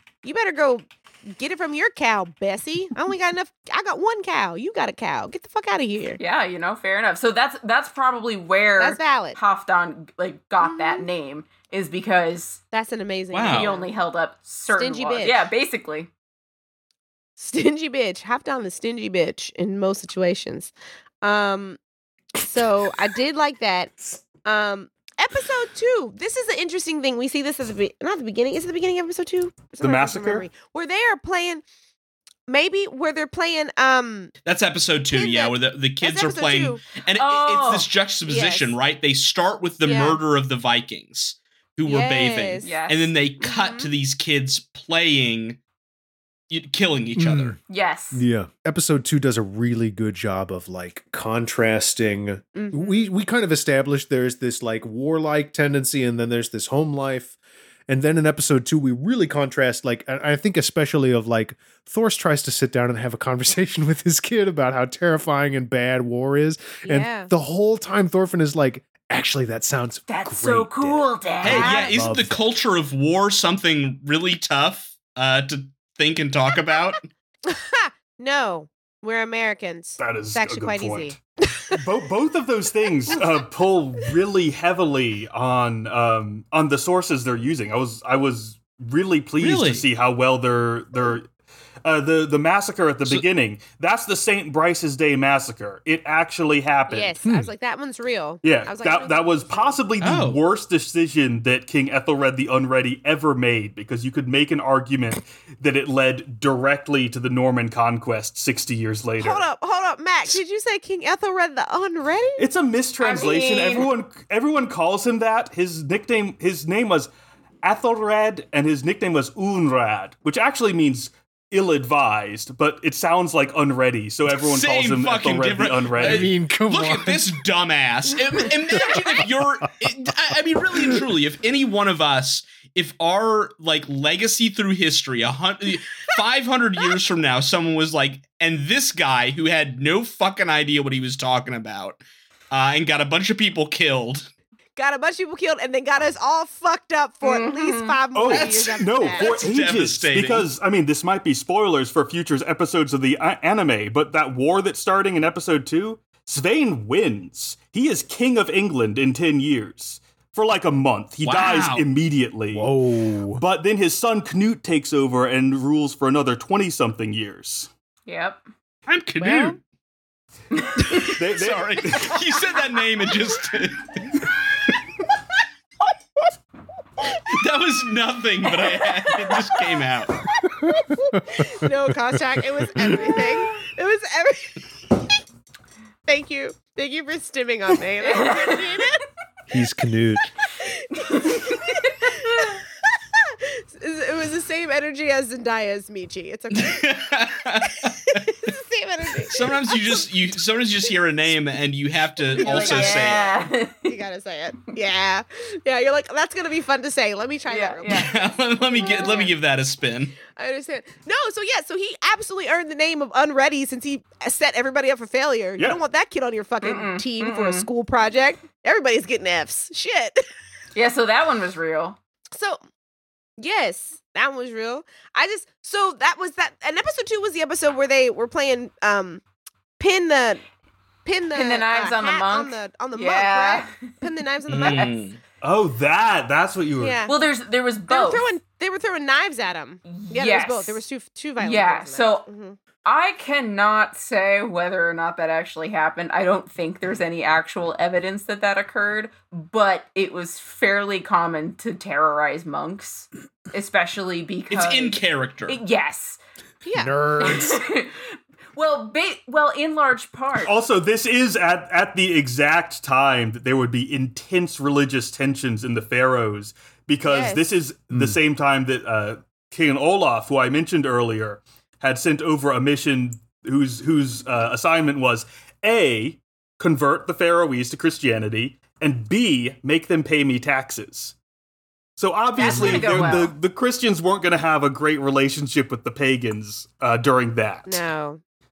You better go get it from your cow, Bessie. I only got enough. I got one cow. You got a cow. Get the fuck out of here. Yeah, you know, fair enough. So that's that's probably where That's valid. Halfdan like got that Mhm. name is because That's an amazing. Wow. he name. only held up certain Stingy laws. bitch. Yeah, basically. stingy bitch hop down the stingy bitch in most situations um so i did like that um episode two this is an interesting thing we see this as a be- not the beginning is it the beginning of episode two It's The not massacre? remembering. where they are playing maybe where they're playing um That's episode two, Isn't yeah, it? where the, the kids that's are episode playing, two. and it, Oh, it's this juxtaposition, yes. right? They start with the Yeah. murder of the Vikings who were bathing, Yes. Yes. and then they cut Mhm. to these kids playing, y- killing each Mm. other. Yes. Yeah. Episode two does a really good job of like contrasting. mhm. We we kind of established there's this like warlike tendency, and then there's this home life. And then in episode two, we really contrast, like, I I think especially of like Thor's tries to sit down and have a conversation with his kid about how terrifying and bad war is. Yeah. And the whole time Thorfinn is like, actually, that sounds That's great, so Dad." cool, Dad. Hey, yeah, I isn't love the that. culture of war something really tough uh, to think and talk about? no we're americans That is It's actually a good quite point. easy. Bo- both of those things uh, pull really heavily on um, on the sources they're using. I was I was really pleased Really? to see how well they're they're uh, the the massacre at the So- beginning. That's the St. Bryce's Day massacre. It actually happened. Yes, I was like, that one's real. Yeah, I was like, "Oh, that no, that was possibly the Oh. worst decision that King Ethelred the Unready ever made because you could make an argument that it led directly to the Norman conquest 60 years later. Hold up, hold up, Mac. Did you say King Ethelred the Unready? It's a mistranslation. I mean- everyone everyone calls him that. His nickname his name was Athelred and his nickname was Unrad, which actually means ill-advised, but it sounds like unready, so everyone calls Same him fucking Ethelred difference. the Unready. I mean, come Look on. at this dumbass. Im- Imagine if you're. It, I I mean, really and truly, if any one of us, if our like legacy through history, a hundred, five hundred years from now, someone was like, and this guy who had no fucking idea what he was talking about, uh, and got a bunch of people killed. Got a bunch of people killed and then got us all fucked up for at least Mhm. five more Oh years after no! that. For That's ages, devastating. because I mean, this might be spoilers for future episodes of the a- anime, but that war that's starting in episode two, Svein wins. He is king of England in ten years for like a month. He Wow. dies immediately. Whoa. But then his son Knut takes over and rules for another twenty something years. Yep. I'm Canute. Well- They- they- Sorry, you said that name and just. that was nothing, but I had, it just came out. no Kostak. It was everything. It was everything. Thank you. Thank you for stimming on me. I appreciate it. He's Canute. It was the same energy as Zendaya's Michi. It's okay. It's the same energy. Sometimes you just you sometimes you just hear a name and you have to You're like, also say it. yeah. You gotta say it. Yeah. Yeah. You're like, that's gonna be fun to say. Let me try that yeah, real quick. yeah. let, let me get let me give that a spin. I understand. No, so yeah, so he absolutely earned the name of Unready since he set everybody up for failure. You Yeah. don't want that kid on your fucking Mm-mm, team for a mm-mm. school project. Everybody's getting Fs. Shit. Yeah, so that one was real. So, yes, that one was real. I just so that was that. And episode two was the episode where they were playing um, pin the pin the uh, Pin the knives on the hat monk. on the on the yeah. monk, right? Pin the knives on the monk. Mm. oh, that that's what you were. Yeah. Well, there's there was they were both. throwing they were throwing knives at him. Yeah, yes. there was both. There was two two violent. Yeah, things in so- that. Mhm. I cannot say whether or not that actually happened. I don't think there's any actual evidence that that occurred, but it was fairly common to terrorize monks, especially because It's in character. It- yes. yeah. Nerds. well, ba- well, in large part. Also, this is at, at the exact time that there would be intense religious tensions in the Pharaohs because Yes. this is the Mm. same time that uh, King Olaf, who I mentioned earlier, had sent over a mission whose whose uh, assignment was a convert the Pharaohese to Christianity and b make them pay me taxes. So obviously, gonna go the, well. the, the Christians weren't going to have a great relationship with the pagans uh, during that. No.